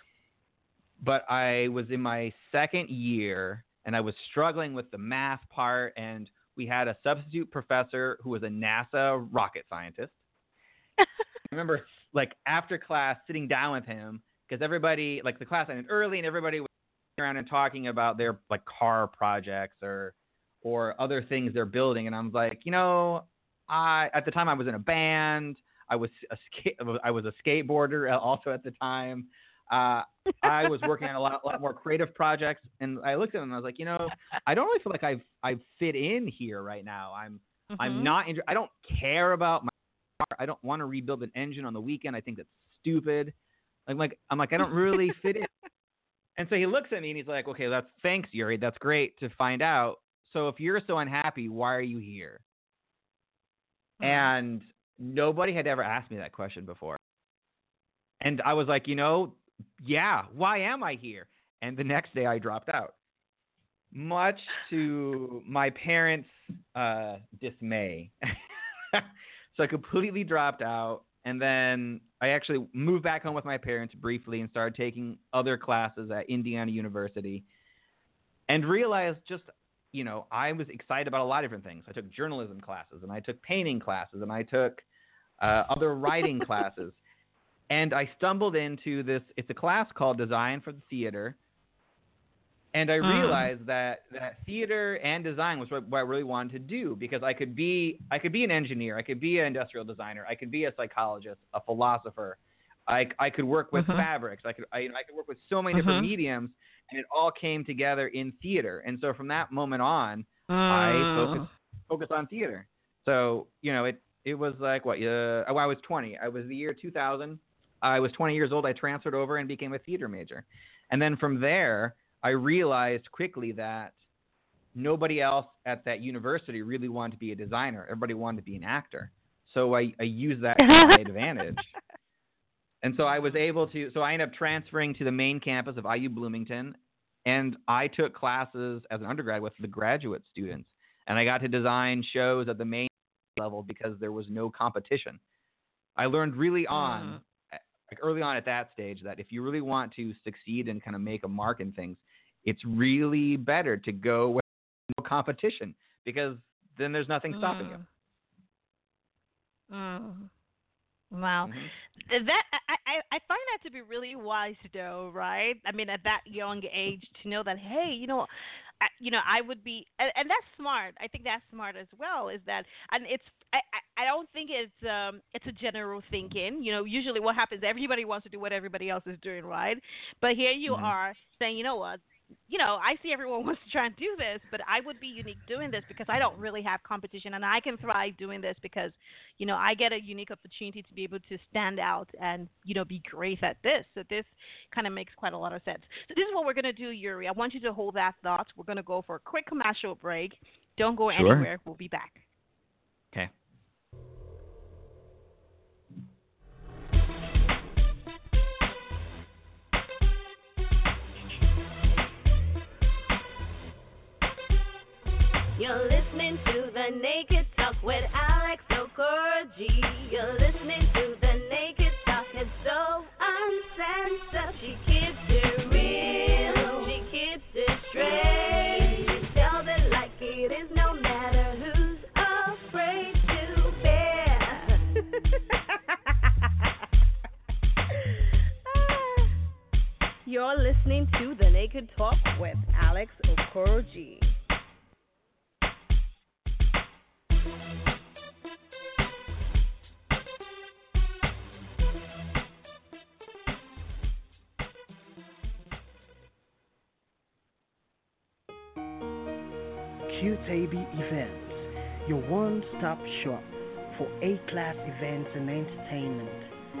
But I was in my second year, and I was struggling with the math part, and we had a substitute professor who was a NASA rocket scientist. I remember, like after class, sitting down with him because everybody, like the class ended early, and everybody was around and talking about their like car projects or or other things they're building, and I was like, you know, I at the time I was in a band. I was a I was a skateboarder also at the time. Uh, I was working on a lot, lot more creative projects, and I looked at them and I was like, you know, I don't really feel like I've I fit in here right now. I'm Mm-hmm. I'm not. Inter- I don't care about my. Car. I don't want to rebuild an engine on the weekend. I think that's stupid. I'm like I'm like I don't really fit in. And so he looks at me and he's like, okay, that's thanks, Yuri. That's great to find out. So if you're so unhappy, why are you here? Mhm. And nobody had ever asked me that question before. And I was like, you know, yeah, why am I here? And the next day I dropped out. Much to my parents' uh, dismay. so I completely dropped out. And then I actually moved back home with my parents briefly and started taking other classes at Indiana University and realized just you know, I was excited about a lot of different things. I took journalism classes and I took painting classes and I took uh, other writing classes. And I stumbled into this, it's a class called Design for the Theater. And I Mm. realized that, that theater and design was what, what I really wanted to do because I could be I could be an engineer, I could be an industrial designer, I could be a psychologist, a philosopher, I, I could work with Mhm. fabrics, I could I, you know I could work with so many different Mhm. mediums, and it all came together in theater. And so from that moment on, I focused focused on theater. So you know, it it was like what? Uh, oh, I was 20. I was the year 2000. I was 20 years old. I transferred over and became a theater major, and then from there, I realized quickly that nobody else at that university really wanted to be a designer. Everybody wanted to be an actor. So I, I used that to my advantage. And so I was able to, so I ended up transferring to the main campus of IU Bloomington, and I took classes as an undergrad with the graduate students. And I got to design shows at the main level because there was no competition. I learned really on, mm. Like early on at that stage, that if you really want to succeed and kind of make a mark in things, it's really better to go with no competition because then there's nothing stopping you. Mm. Mm. Wow. Mhm. That I, I I find that to be really wise though, right? I mean, at that young age, to know that hey, you know, I, you know, I would be, and, and that's smart. I think that's smart as well. Is that, and it's, I, I I don't think it's, um, it's a general thinking. You know, usually what happens, everybody wants to do what everybody else is doing, right? But here you Mhm. are saying, you know what, you know, I see everyone wants to try and do this, but I would be unique doing this because I don't really have competition and I can thrive doing this because, you know, I get a unique opportunity to be able to stand out and, you know, be great at this. So this kind of makes quite a lot of sense. So this is what we're going to do, Yuri. I want you to hold that thought. We're going to go for a quick commercial break. Don't go Sure. anywhere. We'll be back. Okay. You're listening to the Naked Talk with Alex Okoroji. You're listening to the Naked Talk. It's so uncensored. She keeps it real. She keeps it straight. She tells it like it is, no matter who's afraid to bear. Ah. You're listening to the Naked Talk with Alex Okoroji. QTAB Events, your one-stop shop for A-class events and entertainment,